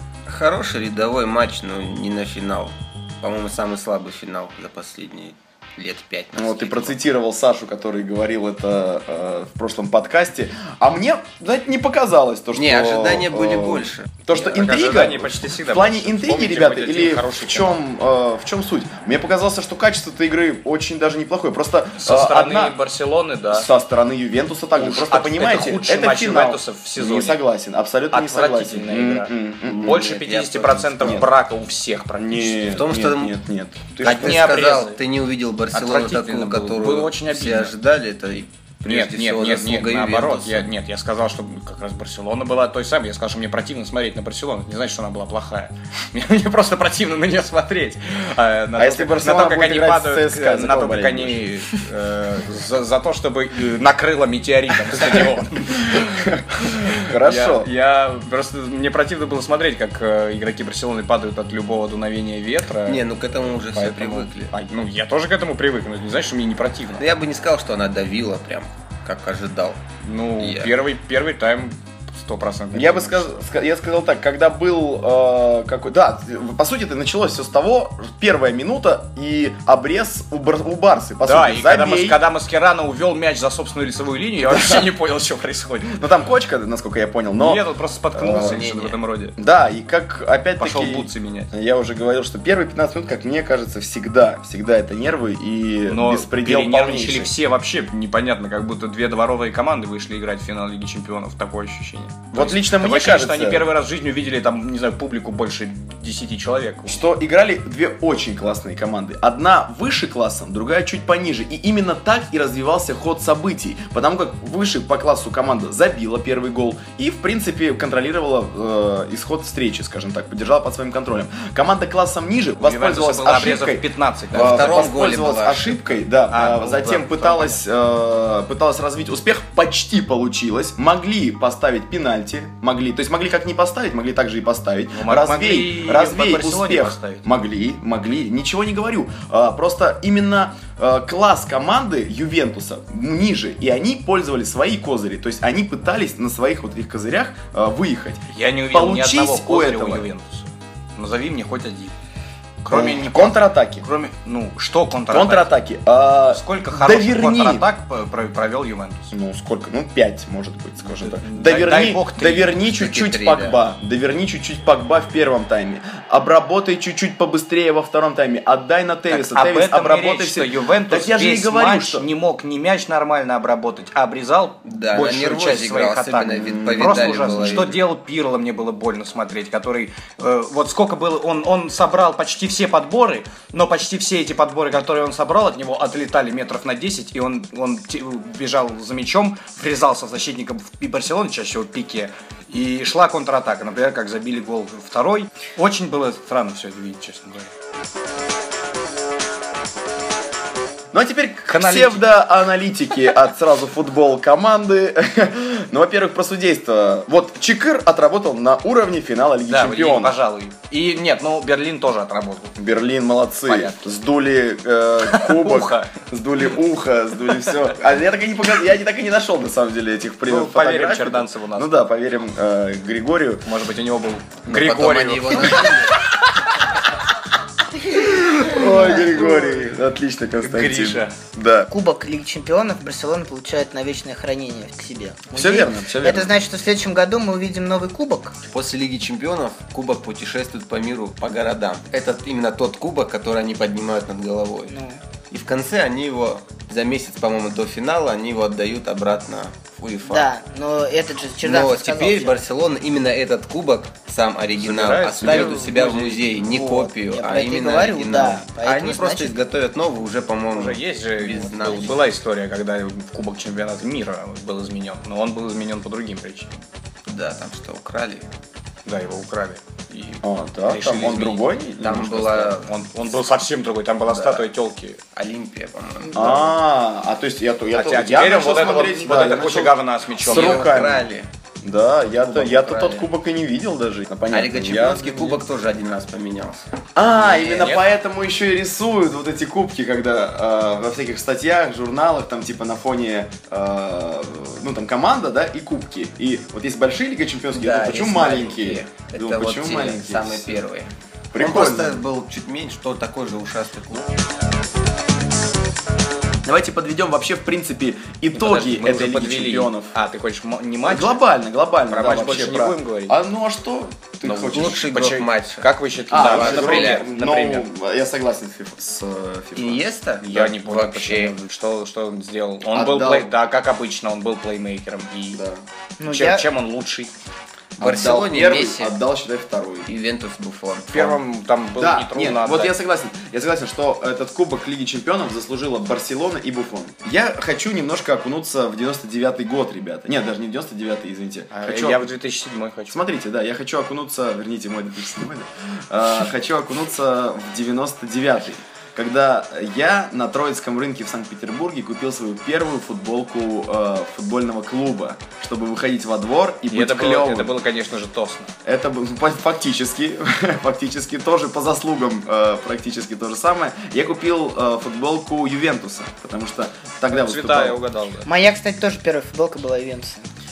Хороший рядовой матч, но не на финал. По-моему, самый слабый финал за последние лет пять. Ну, Вот ты наследовал. процитировал Сашу, который говорил это э, в прошлом подкасте. А мне, знаете, не показалось то, что... Не, ожидания э, были больше. То, что Я- Так, интрига... ожиданий почти всегда В плане больше. интриги, Вспомните ребята, хоть или один в хороший чем, э, в чем суть? Мне показалось, что качество этой игры очень даже неплохое. Просто Со э, стороны одна- Барселоны, да. со стороны Ювентуса также. Уж Просто от- понимаете, это худший матч финал. Ювентуса в сезоне. Не согласен, абсолютно не согласен. Отвратительная М, игра. м, м, м. Больше Нет, я 50% тоже- нет. брака у всех практически. Нет, В том, что- нет, нет, нет. Ты Как что? Ты не сказал, обрезали. ты не увидел Барселону Отвратительно такую, было. которую Было очень все обидно. ожидали. Это и Нет, прежде нет, всего нет, нет, заслуга наоборот. Ювентуса. Я, нет, я сказал, что как раз Барселона была той самой. Я сказал, что мне противно смотреть на Барселону. Это не значит, что она была плохая. Мне, мне просто противно на нее смотреть. Э, на А то, если как- Барселона на то, как будет они играть с падают, ЦСКА, э, за кого на то, как болеть они э, за, за то, чтобы э, накрыло метеоритом стадион. Хорошо. Я, я просто мне противно было смотреть, как э, игроки Барселоны падают от любого дуновения ветра. Не, ну к этому уже все Поэтому- привыкли. А, ну, я тоже к этому привык, но это не значит, что мне не противно. Но я бы не сказал, что она давила прям, как ожидал. Ну, Я- первый, первый тайм 100%. Я бы сказал, я сказал так, когда был э, какой, да, по сути это началось все с того, первая минута и обрез у, Бар- у Барсы, по да, сути, и когда, забей. Мас- когда Маскерано увел мяч за собственную лицевую линию, я вообще не понял, что происходит. Ну там кочка, насколько я понял, но Нет, он просто споткнулся Э, или что-то в не-не. этом роде. да, и как опять-таки Пошел бутсы менять. Я уже говорил, что первые 15 минут, как мне кажется, всегда, всегда это нервы и Но беспредел перенервничали полнейший. все вообще непонятно, как будто две дворовые команды вышли играть в финал Лиги Чемпионов. Такое ощущение. Вот То есть лично мне такое ощущение, что кажется- они первый раз в жизни увидели там, не знаю, публику больше 10 человек. Что играли две очень классные команды. Одна выше классом, другая чуть пониже. И именно так и развивался ход событий. Потому как выше по классу команда забила первый гол и, в принципе, контролировала э, исход встречи, скажем так, поддержала под своим контролем. Команда классом ниже У Ювентуса воспользовалась было обрезов ошибкой. 15. да. Во Э, втором воспользовалась голе была ошибкой, да, А, э, ну, затем да, пыталась, э, пыталась развить успех, почти получилось, могли поставить пенальти, могли, то есть могли как не поставить, могли также и поставить, Ну, мог- развей, могли и развей в Барселоне успех, поставить. могли, могли, ничего не говорю, Э, просто именно э, класс команды Ювентуса ниже, и они пользовались свои козыри, то есть они пытались на своих вот этих козырях э, выехать. Я не увидел ни Получись одного у козыря у этого. Ювентуса. Назови мне хоть один. Кроме, Э, не- контратаки, кроме ну, что контратаки? контратаки. Э, Сколько хороших верни. контратак п- про- провел Ювентус? Ну, сколько? Ну, 5, может быть, скажем так. Дай- Доверни, дай бог три. доверни Все-таки чуть-чуть три, Пакба. Доверни чуть-чуть Пакба в первом тайме. Обработай чуть-чуть побыстрее во втором тайме. Отдай на Тевиса. Так, об Тевис, этом и обработай речь, все. что Ювентус Так я же и весь говорю, матч что- не мог ни мяч нормально обработать, а обрезал Да, на большую нервозе часть играл, своих атак. особенно вид- по Просто Видалю ужасно. было Что видно. делал Пирло, мне было больно смотреть, который э, вот сколько было, он, он собрал почти все подборы, но почти все эти подборы, которые он собрал, от него отлетали метров на 10, и он, он те- бежал за мячом, врезался в защитника в- и Барселоны, чаще всего Пике, и шла контратака, например, как забили гол второй. Очень было странно все это видеть, честно говоря. Ну а теперь К к аналитике. псевдоаналитике от сразу футбол команды. Ну, во-первых, про судейство. Вот Чикыр отработал на уровне финала Лиги Да, и, Чемпионов. пожалуй. И нет, ну Берлин тоже отработал. Берлин молодцы. Понятно. Сдули э, кубок, Ухо. сдули ухо, сдули все. А я так и не показ- я не- так и не нашел на самом деле этих при- Ну, поверим фотографий. Черданцеву нас. Ну да, поверим э, Григорию. Может быть, у него был Но потом они Григорий. его надели. Ой, Григорий, отлично, Константин. Гриша. Да. Кубок Лиги Чемпионов Барселона получает на вечное хранение к себе. Все Музей. верно, все верно. Это значит, что в следующем году мы увидим новый кубок. После Лиги Чемпионов Кубок путешествует по миру, по городам. Это именно тот Кубок, который они поднимают над головой. Ну, И в конце они его, за месяц, по-моему, до финала, они его отдают обратно в УЕФА. да, но этот же Черданцев Но сказал теперь всем. Барселона именно этот кубок, сам оригинал, Забирает оставит себе у себя в в музее, не Вот, копию, я про а это и именно говорю, оригинал. да. Поэтому, а они просто значит- изготовят новый уже, по-моему, Уже есть же, без был- надписи. была история, когда Кубок Чемпионата Мира был изменен, но он был изменен по другим причинам. Да, там что, украли. Да, его украли. И А, да, решили там он изменить. другой? Там Немножко была странно. Он, он был совсем другой, там была статуя телки. Олимпия, по-моему. А, а то есть я то я А то- те- а я теперь начал вот это вот, смотреть, вот да, эта я куча начал- говна с мячом. с Её руками. украли. Да, я-то Кубок я-то тот украли. кубок и не видел даже. Ну, А понятно, Лига я- Чемпионский кубок тоже один раз поменялся. А, Нет. именно поэтому еще и рисуют вот эти кубки, когда э, во всяких статьях, журналах, там типа на фоне, э, ну там команда, да, и кубки. И вот есть большие лига чемпионские, Да, ну, почему есть маленькие? Это Думаю, вот почему те, маленькие? самые первые. Прикольно. Он просто был чуть меньше, что такой же ушастый клуб. Давайте подведем вообще, в принципе, итоги Подожди, мы этой уже лиги подвели. чемпионов. А, ты хочешь мо- не матч? Глобально, глобально. Про да, матч вообще, больше не про- будем говорить? А ну а что ты Ну, хочешь? лучший игрок Почему- матча. Как вы считаете? А, Да, вообще, например, ну, например. я согласен с FIFA. С, э, FIFA. Иньеста? Я не понял вообще. почему. Что, что он сделал? Он был Отдал. плей, да, как обычно, он был плеймейкером. И Да. Ну, чем, я- чем он лучший? В Барселоне Отдал первый, Месси, Отдал, считай, второй. Ювентус Буфон. В первом там было Да, нетрудно нет, отдать. вот я согласен. Я согласен, что этот кубок Лиги Чемпионов заслужила Барселона и Буфон. Я хочу немножко окунуться в 99-й год, ребята. Нет, даже не в 99-й, извините. А, Хочу Я ок- в 2007 хочу. Смотрите, да, я хочу окунуться, верните мой 2007 да. А, хочу окунуться в 99-й, когда я на Троицком рынке в Санкт-Петербурге купил свою первую футболку э, футбольного клуба, чтобы выходить во двор и, И быть это было, клёвым. это было, конечно же, тосно. Это был фа- фактически, фактически тоже по заслугам э, практически то же самое. Я купил э, футболку Ювентуса, потому что тогда Цвета я выступал, угадал, да. Моя, кстати, тоже первая футболка была Ювентуса.